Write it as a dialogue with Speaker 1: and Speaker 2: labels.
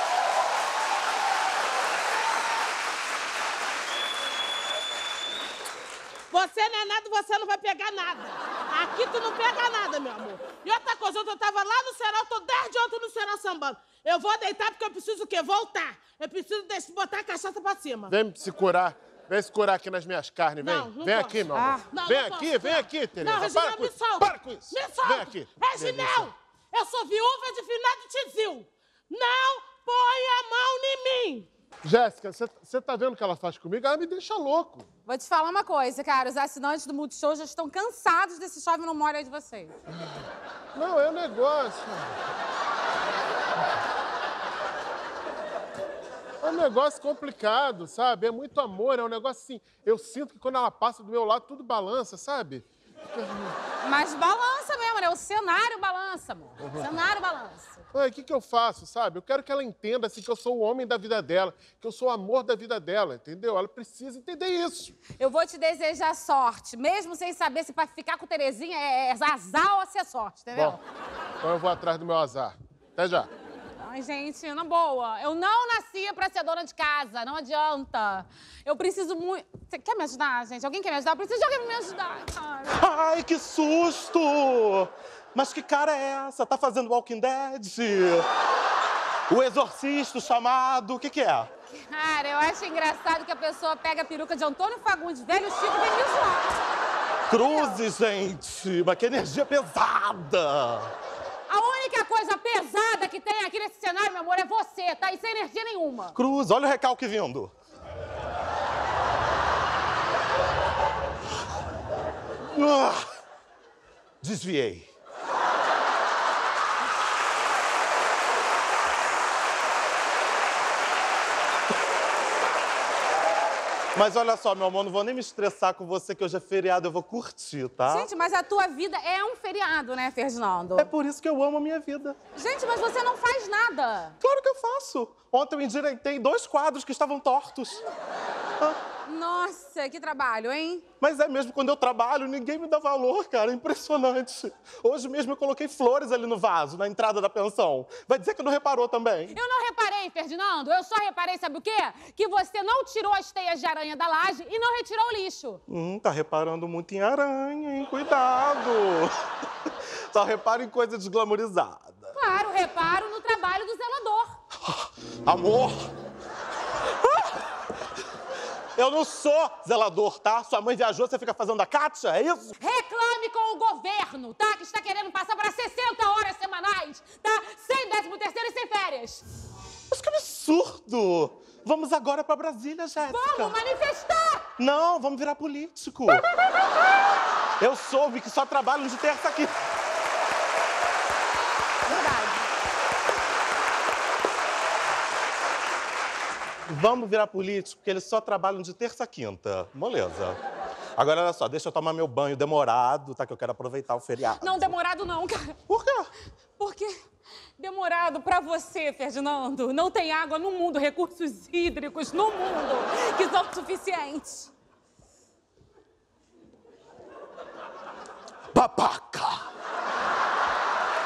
Speaker 1: Você não é nada, você não vai pegar nada. Aqui tu não pega nada, meu amor. E outra coisa, eu tava lá no Serol, tô desde ontem no Serol sambando. Eu vou deitar porque eu preciso o quê? Voltar. Eu preciso botar a cachaça pra cima.
Speaker 2: Vem se curar. Vem se curar aqui nas minhas carnes, vem.
Speaker 1: Não, não
Speaker 2: vem
Speaker 1: posso.
Speaker 2: aqui, meu
Speaker 1: Ah,
Speaker 2: amor.
Speaker 1: não,
Speaker 2: vem aqui,
Speaker 1: posso,
Speaker 2: vem aqui, Tereza.
Speaker 1: Não, Reginel,
Speaker 2: para
Speaker 1: me
Speaker 2: isso.
Speaker 1: solta.
Speaker 2: Para com isso.
Speaker 1: Me solta.
Speaker 2: Vem aqui.
Speaker 1: Reginel, eu sou viúva de finado Tizil. Não põe a mão em mim.
Speaker 2: Jéssica, você tá vendo o que ela faz comigo? Ela me deixa louco.
Speaker 3: Vou te falar uma coisa, cara. Os assinantes do Multishow já estão cansados desse chove não molha aí de vocês.
Speaker 2: Não, é um negócio. É um negócio complicado, sabe? É muito amor, é um negócio assim. Eu sinto que quando ela passa do meu lado, tudo balança, sabe?
Speaker 3: Mas balança mesmo, né? O cenário balança, amor. O cenário balança.
Speaker 2: O que, que eu faço, sabe? Eu quero que ela entenda assim, que eu sou o homem da vida dela, que eu sou o amor da vida dela, entendeu? Ela precisa entender isso.
Speaker 3: Eu vou te desejar sorte, mesmo sem saber se pra ficar com Terezinha é, é azar ou se é sorte, entendeu?
Speaker 2: Bom, então eu vou atrás do meu azar. Até já.
Speaker 3: Ai, gente, na boa. Eu não nascia pra ser dona de casa, não adianta. Eu preciso muito. Você quer me ajudar, gente? Alguém quer me ajudar? Eu preciso de alguém me ajudar, cara.
Speaker 4: Ai, que susto! Mas que cara é essa? Tá fazendo Walking Dead? O exorcista, chamado, o que que é?
Speaker 3: Cara, eu acho engraçado que a pessoa pega a peruca de Antônio Fagundes, velho Chico e vem me zoar.
Speaker 4: Cruzes, gente! Mas que energia pesada!
Speaker 3: A única coisa pesada que tem aqui nesse cenário, meu amor, é você, tá? E sem energia nenhuma.
Speaker 4: Cruz, olha o recalque vindo. Ah, desviei. Mas olha só, meu amor, não vou nem me estressar com você, que hoje é feriado, eu vou curtir, tá?
Speaker 3: Gente, mas a tua vida é um feriado, né, Ferdinando?
Speaker 4: É por isso que eu amo a minha vida.
Speaker 3: Gente, mas você não faz nada.
Speaker 4: Claro que eu faço. Ontem eu endireitei dois quadros que estavam tortos.
Speaker 3: Nossa, que trabalho, hein?
Speaker 4: Mas é mesmo, quando eu trabalho, ninguém me dá valor, cara. É impressionante. Hoje mesmo eu coloquei flores ali no vaso, na entrada da pensão. Vai dizer que não reparou também.
Speaker 3: Eu não reparei, Ferdinando. Eu só reparei, sabe o quê? Que você não tirou as teias de aranha da laje e não retirou o lixo.
Speaker 4: Hum, tá reparando muito em aranha, hein? Cuidado. Só repara em coisa desglamorizada.
Speaker 3: Claro, reparo no trabalho do zelador.
Speaker 4: Amor! Eu não sou zelador, tá? Sua mãe viajou, você fica fazendo a Kátia, é isso?
Speaker 3: Reclame com o governo, tá? Que está querendo passar para 60 horas semanais, tá? Sem décimo terceiro e sem férias.
Speaker 4: Mas que absurdo! Vamos agora pra Brasília, Jéssica.
Speaker 3: Vamos manifestar!
Speaker 4: Não, vamos virar político. Eu soube que só trabalham de terça aqui. Vamos virar político, porque eles só trabalham de terça a quinta. Moleza. Agora, olha só, deixa eu tomar meu banho demorado, tá? Que eu quero aproveitar o feriado.
Speaker 3: Não, demorado não, cara.
Speaker 4: Por quê?
Speaker 3: Porque demorado pra você, Ferdinando. Não tem água no mundo, recursos hídricos no mundo que são suficientes.
Speaker 4: Babaca!